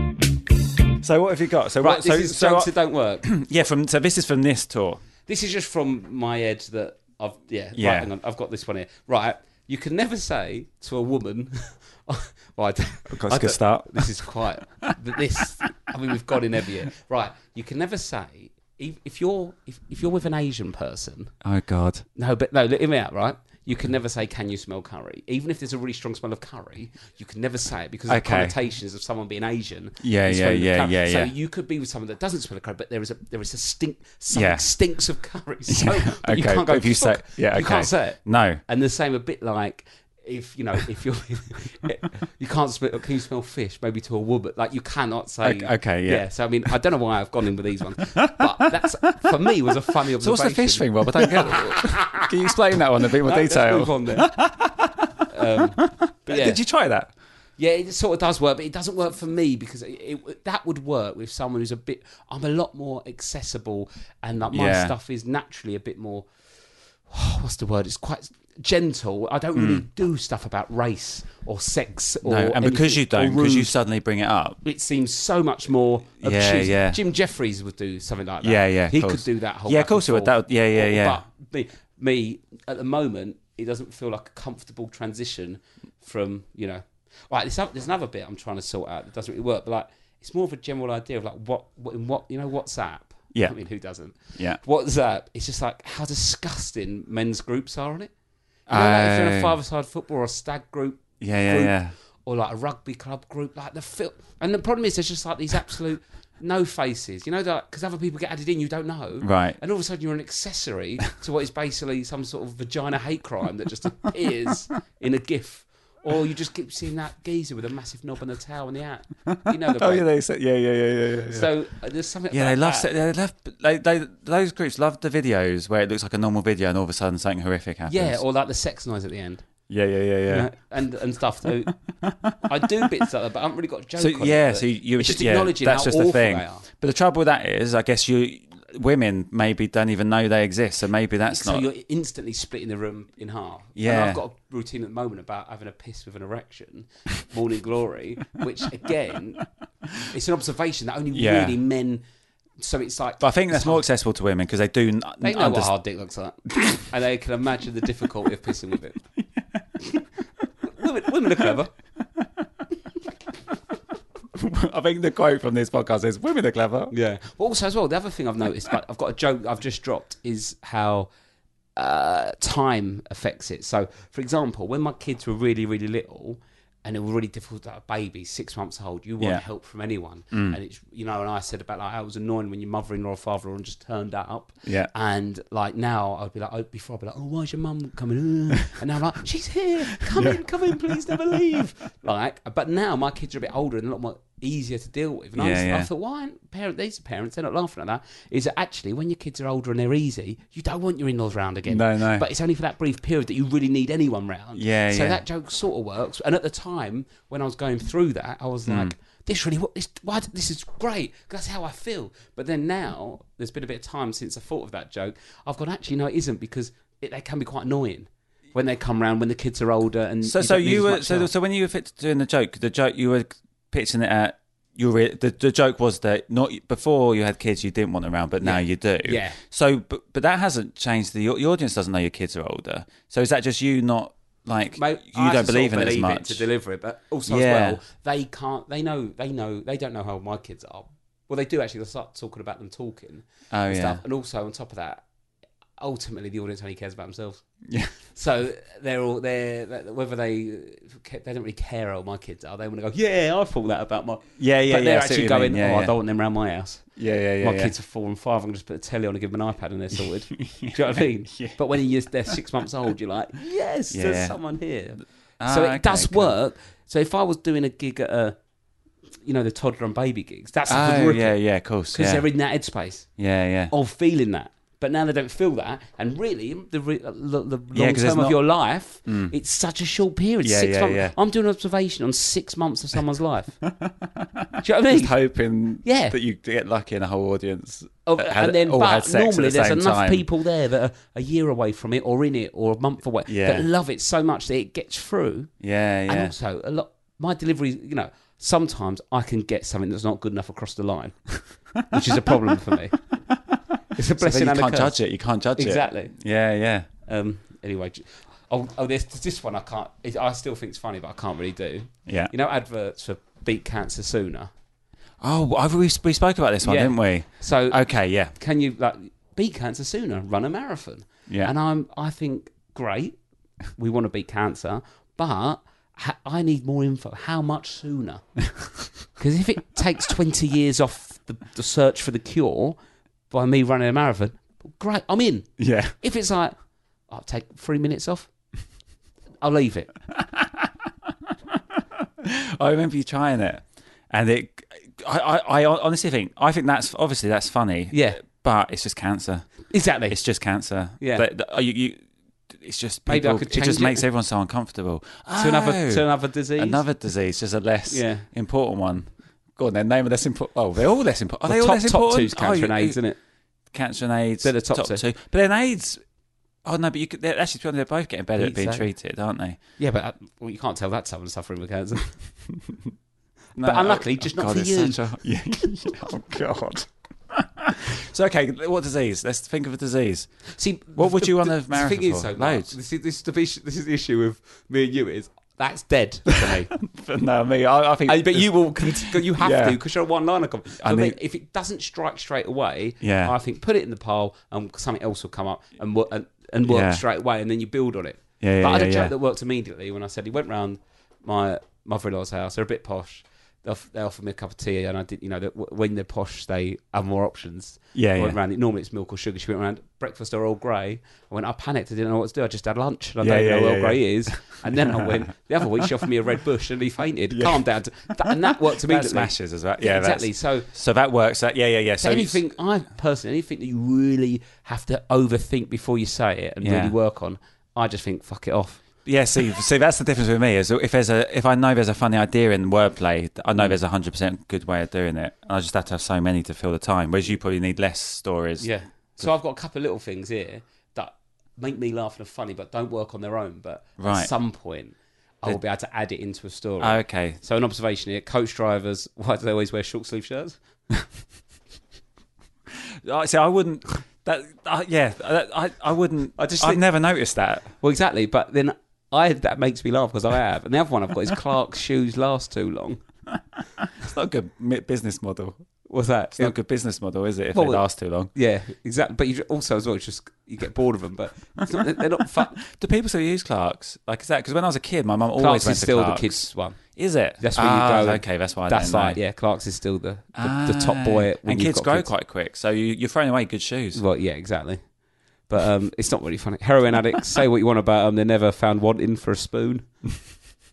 so what have you got? So right, what, this so, is so jokes what- that don't work. yeah, from so this is from this tour. this is just from my head that I've yeah. Yeah. Right, hang on, I've got this one here. Right, you can never say to a woman. well, I don't, course, I good don't- start. This is quite. but this, I mean, we've gone in every year. Right, you can never say if, if you're if, if you're with an Asian person. Oh God. No, but no, look hear me out, right? You can never say, "Can you smell curry?" Even if there's a really strong smell of curry, you can never say it because of Okay. the connotations of someone being Asian. Yeah, and yeah, smelling the yeah, curry. yeah, So yeah. you could be with someone that doesn't smell of curry, but there is a there is a stink. Something Yeah. stinks of curry. So but you Okay, can't go. but if you say- "Fuck," yeah, you okay. can't say it. No. and the same a bit like. If you know, if you're, you can't smell. Can you smell fish? Maybe to a woman, like you cannot say. Okay- okay, yeah. So I mean, I don't know why I've gone in with these ones, but that's for me was a funny observation. So what's the fish thing, Rob? I don't get it. Can you explain that one in a bit more No, let's detail? move on then. Um, but yeah. Did you try that? yeah, it sort of does work, but it doesn't work for me because it, it, that would work with someone who's a bit. I'm a lot more accessible, and like my Yeah. stuff is naturally a bit more. what's the word? It's quite gentle. I don't really do stuff about race or sex or Hmm. no, and because anything- you don't, or because you rude. suddenly bring it up. It seems so much more Yeah, obtuse. yeah. Jim Jeffries would do something like that. Yeah, yeah, of He course. could do that whole. Yeah, of back course and he would. That forth. would- yeah, yeah, yeah. But me, me at the moment, it doesn't feel like a comfortable transition from you know. Right, there's, oth- there's another bit I'm trying to sort out that doesn't really work, but like it's more of a general idea of like what, what in what you know WhatsApp. Yeah. I mean, who doesn't? Yeah. WhatsApp. It's just like how disgusting men's groups are on it. You know, like if you're in Oh. a five-a-side football or a stag group, Yeah, yeah, group, yeah. or like a rugby club group, like the fil- And the problem is, there's just like these absolute no faces, you know, because other people get added in, you don't know, Right. And all of a sudden, you're an accessory to what is basically some sort of vagina hate crime that just appears in a GIF, or you just keep seeing that geezer with a massive knob and a towel and the hat, you know. The Oh yeah, bloke. they said yeah, yeah, yeah, yeah, yeah. yeah. So uh, there's something. Yeah, they about love that. se- they love they, they, those groups love the videos where it looks like a normal video and all of a sudden something horrific happens. Yeah, or like the sex noise at the end, yeah, yeah, yeah, yeah. you know, and and stuff. So I do bits like that, but I haven't really got a joke. So on it, yeah, but so you you- it's just yeah, acknowledging that's how just awful the thing. they are. But the trouble with that is, I guess you women maybe don't even know they exist, so maybe that's so not. you're instantly splitting the room in half. Yeah. And I've got a routine at the moment about having a piss with an erection, morning glory, which again, it's an observation that only Yeah. really men. So it's like. But I think it's that's more hard- accessible to women because they do. n- They know what understand- hard dick looks like, and they can imagine the difficulty of pissing with it. women, women are clever. I think the quote from this podcast is, "Women are clever." Yeah. Also, as well, the other thing I've noticed, but I've got a joke I've just dropped, is how uh, time affects it. So, for example, when my kids were really, really little, and it was really difficult to have a baby, six months old, you want Yeah. Mm. help from anyone. And it's, you know, and I said about like, how it was annoying when your mother in law or father in law just turned up. Yeah. And like now, I'd be like, oh, before I'd be like, oh, why's your mum coming? Uh, And now I'm like, she's here. Come in, come in, please never leave. Like, but now my kids are a bit older and a lot more easier to deal with. And I, Yeah, was, I yeah. thought, why aren't parent, these parents, they're not laughing at that, is that actually when your kids are older and they're easy, you don't want your in-laws round again. No, no. But it's only for that brief period that you really need anyone round. Yeah, So yeah. that joke sort of works. And at the time, when I was going through that, I was Hmm. like, this really, wo- this, why, d- this is great. 'cause that's how I feel. But then now, there's been a bit of time since I thought of that joke. I've gone, actually, no, it isn't because it, they can be quite annoying when they come round when the kids are older. And So, you so don't need you as were much so help. so when you were fit doing the joke, the joke you were pitching it at. You were, the, the joke was that not before you had kids you didn't want them around but now you do Yeah. so but, but that hasn't changed the, au- the audience doesn't know your kids are older so is that just you not like Mate, you I don't have to sort believe of in it as believe much. to deliver it, but also Yeah. as well, they can't. They know. They know. They don't know how old my kids are. Well, they do actually. They start talking about them talking Oh, and yeah. stuff, and also on top of that, ultimately the audience only cares about themselves. yeah. So they're all they're that- whether they ca- they don't really care how old my kids are. They want to go, yeah, I thought that about my Yeah, yeah, But they're yeah, I see what actually you mean. going, Yeah, oh, yeah. I don't want them around my house. Yeah, yeah, yeah. my yeah. kids are four and five. I'm going to just put a telly on and give them an iPad and they're sorted. Do you know what I mean? Yeah. But when you're, they're six months old, you're like, yes, Yeah. there's someone here. Ah, so it okay, does cool. work. So if I was doing a gig at a, you know, the toddler and baby gigs, that's a Oh good yeah, yeah, of course. Because Yeah. they're in that headspace yeah, yeah. of feeling that. But now they don't feel that. And really, the, re- uh, the, the long 'cause it's term of not- Mm. your life, it's such a short period. Yeah, six yeah, months. yeah. I'm doing an observation on six months of someone's life. Do you know what I mean? Just hoping Yeah. that you get lucky and a whole audience Of, Uh, had, and then, all had but sex at normally the there's same enough time. people there that are a year away from it, or in it, or a month away Yeah. that love it so much that it gets through. Yeah, yeah. And also, a lot my delivery, you know, sometimes I can get something that's not good enough across the line, which is a problem for me. It's a so blessing then you and a can't curse. judge it. You can't judge it. Exactly. Exactly. Yeah, yeah. Um, anyway, j- oh, oh there's, there's this one I can't. It, I still think it's funny, but I can't really do. Yeah. You know, adverts for beat cancer sooner. Oh, I've, we, we spoke about this one, Yeah. didn't we? So Okay, yeah. can you like beat cancer sooner? Run a marathon. Yeah. And I'm I think great. We want to beat cancer, but ha- I need more info. How much sooner? Because if it takes twenty years off the, the search for the cure by me running a marathon, great. I'm in. Yeah. If it's like I'll take three minutes off, I'll leave it. I remember you trying it, and it. I, I, I honestly think I think that's obviously that's funny. Yeah. but it's just cancer. Exactly. It's just cancer. Yeah. but the- you, you, it's just Maybe I people, could it just change it. makes everyone so uncomfortable. to another Oh, to another disease. another disease, just a less Yeah. important one. Go on, then name a less important. Oh, they're all less important. Are they Well, all top less top important? two's cancer Oh, and you- AIDS, isn't it? Cancer and AIDS. They're the top two. But then AIDS. Oh no, but you could, they're actually they're both getting better at Beats being that. treated, aren't they? Yeah, but uh, well, you can't tell that someone's suffering with cancer. No, But unluckily, just not for it's you. such a- Yeah. oh God. so okay, what disease? Let's think of a disease. See, What would you want a the marathon thing is, for? though, Loads. This is, this, is the, issue- this is the issue with me and you is that's dead for me. But no, me. I, I think. And- but you will, cont- you have Yeah. to because you're a one liner comment. So I mean- mate, if it doesn't strike straight away, Yeah. I think put it in the pile and something else will come up and wo- and, and work Yeah. straight away, and then you build on it. Yeah, yeah, but I had yeah, a yeah. joke that worked immediately when I said he went round my mother-in-law's house. They're a bit posh. They off- they offered me a cup of tea, and I did. You know, that w- when they're posh, they have more options. Yeah, I yeah. went round it. Normally, it's milk or sugar. She went round breakfast or Earl Grey. I went. I panicked. I didn't know what to do. I just had lunch, and I Yeah, don't yeah, know who yeah, Earl Grey yeah. is. And then I went. The other week, she offered me a red bush, and he fainted. Calm down. Th- and that worked that immediately. smashes as well. Yeah, exactly. that's- So, So that works. That, yeah, yeah, yeah. So it's- anything I personally anything that you really have to overthink before you say it and Yeah. really work on, I just think fuck it off. Yeah, see, see, that's the difference with me is if there's a if I know there's a funny idea in wordplay, I know there's a hundred percent good way of doing it, and I just have to have so many to fill the time. Whereas you probably need less stories. Yeah. So I've got a couple of little things here that make me laugh and are funny, but don't work on their own. But Right. at some point, I will be able to add it into a story. Oh, okay. So an observation here: coach drivers, why do they always wear short sleeve shirts? I see. I wouldn't. That uh, yeah. that- I I wouldn't. I just just. I've think- never noticed that. Well, exactly. But then I that makes me laugh because I have. And the other one I've got is Clark's shoes last too long. It's not a good mi- business model. What's that? It's not a good business model, is it? If Well, it lasts too long. Yeah, exactly. But you also as well, it's just you get bored of them. But it's not, they're not fun. Do people still use Clark's? Like is that because when I was a kid, my mum always Clark's went is to still Clark's. the kids' one. Is it? That's where Ah, you go. Okay, that's why. I That's don't like know. yeah, Clark's is still the the, the top boy. When and you've kids got grow Ah, kids. quite quick, so you, you're throwing away good shoes. Well, yeah, exactly. But um, it's not really funny. Heroin addicts say what you want about them. They're never found wanting for a spoon.